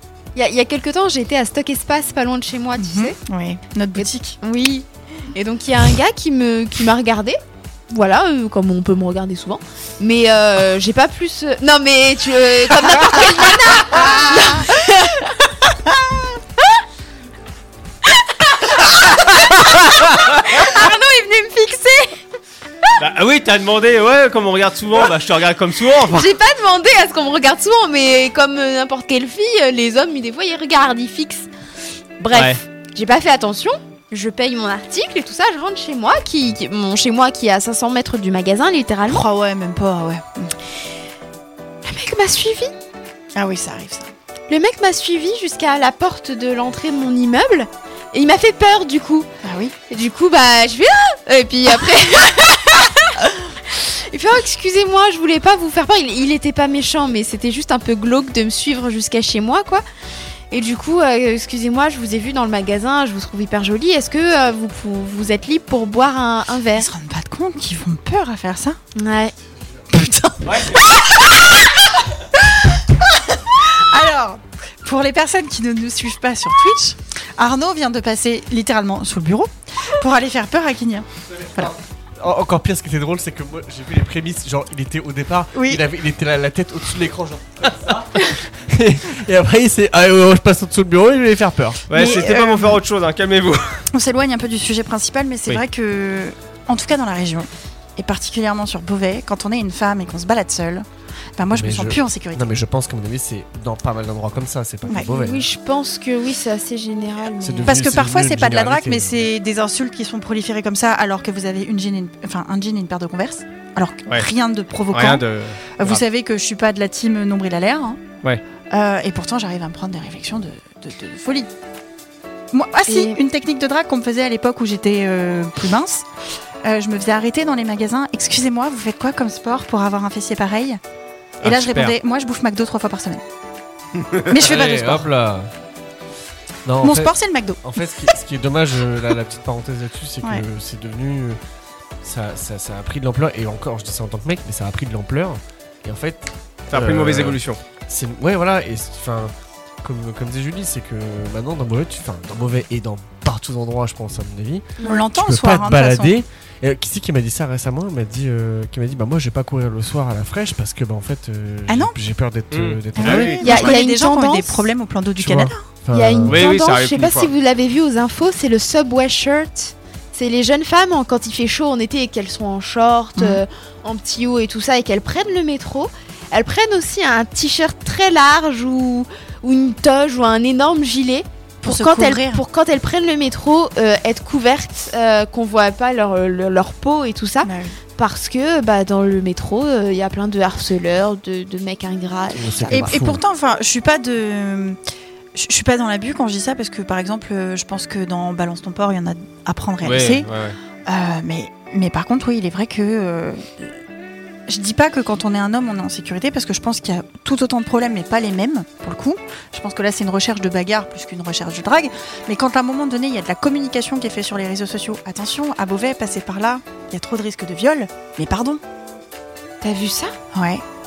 Il y, a- il y a quelques temps, j'ai été à Stock Espace, pas loin de chez moi, tu Mhm. sais. Oui, notre boutique. Oui. Et donc il y a un gars qui me qui m'a regardé. Voilà, euh, comme on peut me regarder souvent. Mais euh, j'ai pas plus. euh, Non mais tu euh, comme n'importe quelle nana. Arnaud il venait me fixer. bah, ah oui, t'as demandé, ouais, comme on regarde souvent, bah je te regarde comme souvent. Enfin, J'ai pas demandé à ce qu'on me regarde souvent, mais comme euh, n'importe quelle fille, euh, les hommes ils, des fois ils regardent, ils fixent. Bref, j'ai pas fait attention. Je paye mon article et tout ça, je rentre chez moi, qui, qui- mon chez moi qui est à 500 mètres du magasin littéralement. Ah ouais, même pas, ouais. Le mec m'a suivi. Ah oui, ça arrive ça. Le mec m'a suivi jusqu'à la porte de l'entrée de mon immeuble. Et il m'a fait peur du coup. Ah oui. Et du coup, bah, je vais. Ah Et puis après. Il fait oh, excusez-moi, je voulais pas vous faire peur. Il, il était pas méchant, mais c'était juste un peu glauque de me suivre jusqu'à chez moi, quoi. Et du coup, euh, excusez-moi, je vous ai vu dans le magasin, je vous trouve hyper jolie. Est-ce que euh, vous, pou- vous êtes libre pour boire un, un Ils verre se rendent pas compte qu'ils font peur à faire ça. Ouais. Putain. Alors, pour les personnes qui ne nous suivent pas sur Twitch, Arnaud vient de passer littéralement sous le bureau pour aller faire peur à Kenya. En- Oh, encore pire, ce qui était drôle, c'est que moi j'ai vu les prémices. Genre, il était au départ, Oui. il, avait, il était la, la tête au-dessus de l'écran, genre. comme ça. et après, il s'est. Ah, euh, je passe au-dessous du bureau et je vais faire peur. ouais, Mais, c'était euh, pas pour faire autre chose, hein, calmez-vous. On s'éloigne un peu du sujet principal, mais c'est Oui. vrai que, en tout cas dans la région, et particulièrement sur Beauvais, quand on est une femme et qu'on se balade seule, ben moi je me Mais sens je- plus en sécurité. Non, mais je pense qu'à mon avis, c'est dans pas mal d'endroits comme ça, c'est pas Ouais. mauvais. Oui, je pense que oui, c'est assez général. mais- C'est devenu- Parce que parfois devenu c'est une pas de la drague, mais généralité. c'est des insultes qui sont proliférées comme ça, alors que vous avez une jean, et une- enfin un jean et une paire de converse, alors que Ouais. rien de provoquant. Rien de. Euh, Vous Grave. savez que je suis pas de la team nombril à l'air. hein. Ouais. Euh, et pourtant, j'arrive à me prendre des réflexions de, de- de folie. Moi, ah si, Et- une technique de drague qu'on me faisait à l'époque où j'étais euh, plus mince. Euh, je me faisais arrêter dans les magasins. Excusez-moi, vous faites quoi comme sport pour avoir un fessier pareil Et Ah, super. là, je répondais Moi, je bouffe McDo trois fois par semaine. Mais je fais pas de Allez, sport. Hop là. Non, en Mon fait- sport, c'est le McDo. En fait, ce qui, ce qui est dommage, euh, la, la petite parenthèse là-dessus, c'est que Ouais. c'est devenu. euh, Ça, ça, ça a pris de l'ampleur, et encore, je dis ça en tant que mec, mais ça a pris de l'ampleur. Et en fait, Ça a pris une Euh, mauvaise évolution. c'est. Ouais, voilà, et c'est- enfin. Comme, comme disait Julie, c'est que maintenant dans mauvais, tu, enfin, dans mauvais et dans partout endroits, je pense à mon avis, On l'entend tu le peux soir. pas hein, te de toute façon. balader. Et, euh, qui c'est qui m'a dit ça récemment Il m'a dit, euh, qui m'a dit, bah moi je vais pas courir le soir à la fraîche parce que bah en fait, euh, Ah j'ai- non j'ai peur d'être, Mm. euh, d'être Ah Ah oui, oui. oui, Il y a- je connais il y a des une gens qui ont eu des tendance. problèmes au plan d'eau du Tu Canada. Il y a une Enfin, Euh, euh, Oui, oui, ça tendance, arrive je sais une pas fois. si vous l'avez vu aux infos, c'est le subway shirt. C'est les jeunes femmes en- quand il fait chaud en été et qu'elles sont en short, Mhm. euh, en petit haut et tout ça, et qu'elles prennent le métro. Elles prennent aussi un t-shirt très large ou, ou une toge ou un énorme gilet Pour se quand couvrir. elles pour quand elles prennent le métro euh, être couvertes, euh, qu'on voit pas leur, leur, leur peau et tout ça, Bah oui. parce que bah, dans le métro euh, il y a plein de harceleurs, de, de mecs ingrats. et tout ça. Et, et pourtant, enfin, je suis pas de, je je suis pas dans l'abus quand je dis ça parce que par exemple, euh, je pense que dans Balance ton port, il y en a à prendre et à laisser. ouais. Euh, mais, mais par contre, oui, il est vrai que euh, je dis pas que quand on est un homme, on est en sécurité parce que je pense qu'il y a tout autant de problèmes, mais pas les mêmes pour le coup. Je pense que là, c'est une recherche de bagarre plus qu'une recherche de drague. Mais quand à un moment donné, il y a de la communication qui est faite sur les réseaux sociaux, attention, à Beauvais, passer par là, il y a trop de risques de viol. Mais pardon, T'as vu ça ouais.